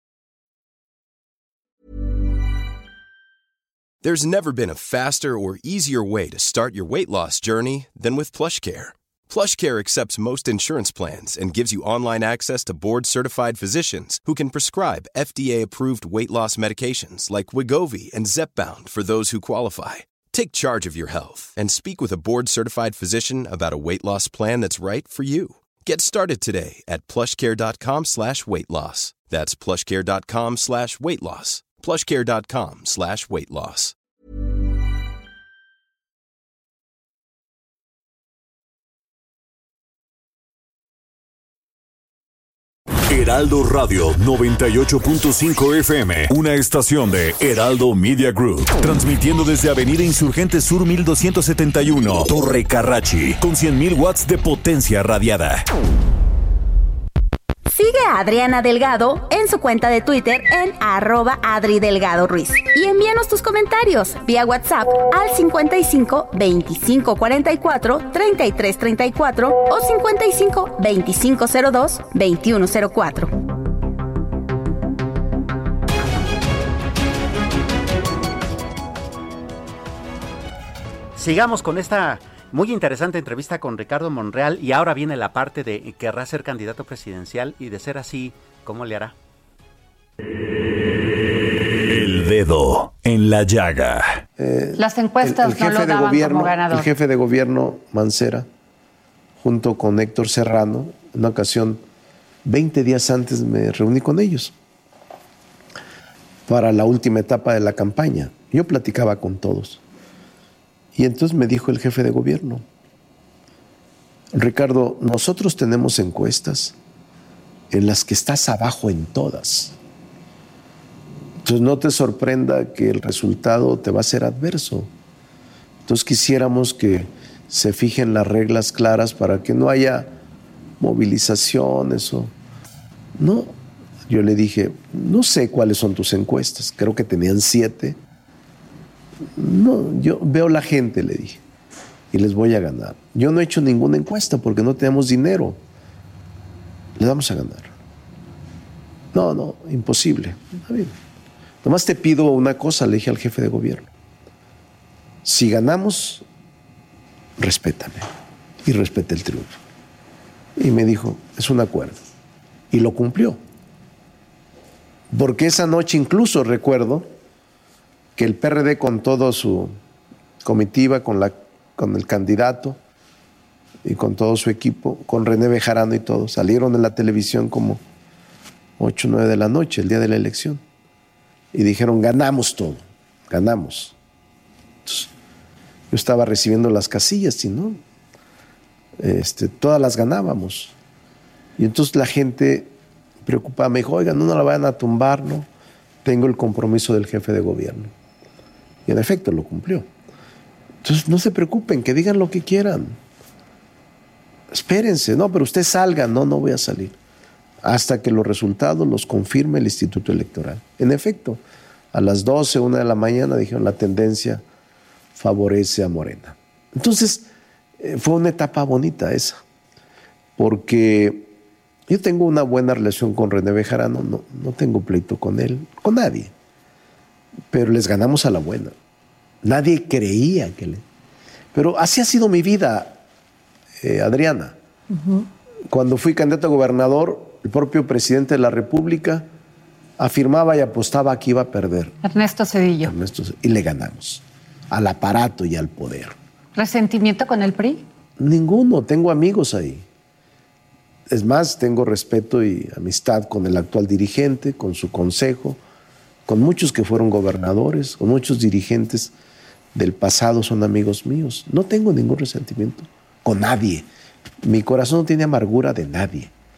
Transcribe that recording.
There's never been a faster or easier way to start your weight loss journey than with PlushCare. PlushCare accepts most insurance plans and gives you online access to board-certified physicians who can prescribe FDA-approved weight loss medications like Wigovi and Zepbound for those who qualify. Take charge of your health and speak with a board-certified physician about a weight loss plan that's right for you. Get started today at plushcare.com slash weight loss. That's plushcare.com slash weight loss. plushcare.com slash weight loss. Heraldo Radio 98.5 FM, una estación de Heraldo Media Group, transmitiendo desde Avenida Insurgente Sur 1271, Torre Carrachi, con 100.000 watts de potencia radiada. Sigue a Adriana Delgado en su cuenta de Twitter en arroba Adri Delgado Ruiz. Y envíanos tus comentarios vía WhatsApp al 55 25 44 33 34 o 55 25 02 21 04. Sigamos con esta muy interesante entrevista con Ricardo Monreal y ahora viene la parte de querrá ser candidato presidencial y de ser así, ¿cómo le hará? El dedo en la llaga. Eh, Las encuestas no lo daban gobierno, como ganador. El jefe de gobierno Mancera, junto con Héctor Serrano, en una ocasión, 20 días antes me reuní con ellos para la última etapa de la campaña. Yo platicaba con todos. Y entonces me dijo el jefe de gobierno, Ricardo, nosotros tenemos encuestas en las que estás abajo en todas. Entonces no te sorprenda que el resultado te va a ser adverso. Entonces quisiéramos que se fijen las reglas claras para que no haya movilizaciones o... No, yo le dije, no sé cuáles son tus encuestas, creo que tenían siete no, yo veo la gente, le dije, y les voy a ganar. Yo no he hecho ninguna encuesta porque no tenemos dinero. Le vamos a ganar. No, no, imposible. Nomás te pido una cosa, le dije al jefe de gobierno. Si ganamos, respétame y respete el triunfo. Y me dijo, es un acuerdo. Y lo cumplió. Porque esa noche incluso recuerdo que el PRD con todo su comitiva, con, la, con el candidato y con todo su equipo, con René Bejarano y todo, salieron en la televisión como 8 o 9 de la noche, el día de la elección, y dijeron, ganamos todo, ganamos. yo estaba recibiendo las casillas, y no, este, todas las ganábamos. Y entonces la gente preocupada me dijo, oigan, no, no la vayan a tumbar, ¿no? Tengo el compromiso del jefe de gobierno. Y en efecto lo cumplió. Entonces no se preocupen, que digan lo que quieran. Espérense, no, pero usted salga, no, no voy a salir. Hasta que los resultados los confirme el Instituto Electoral. En efecto, a las 12, una de la mañana dijeron la tendencia favorece a Morena. Entonces, eh, fue una etapa bonita esa, porque yo tengo una buena relación con René Bejarano, no, no tengo pleito con él, con nadie pero les ganamos a la buena. Nadie creía que le... Pero así ha sido mi vida, eh, Adriana. Cuando fui candidato a gobernador, el propio presidente de la República afirmaba y apostaba que iba a perder. Ernesto Cedillo. y le ganamos al aparato y al poder. ¿Resentimiento con el PRI? Ninguno, tengo amigos ahí. Es más, tengo respeto y amistad con el actual dirigente, con su consejo, con muchos que fueron gobernadores, con muchos dirigentes del pasado son amigos míos. No tengo ningún resentimiento con nadie. Mi corazón no tiene amargura de nadie.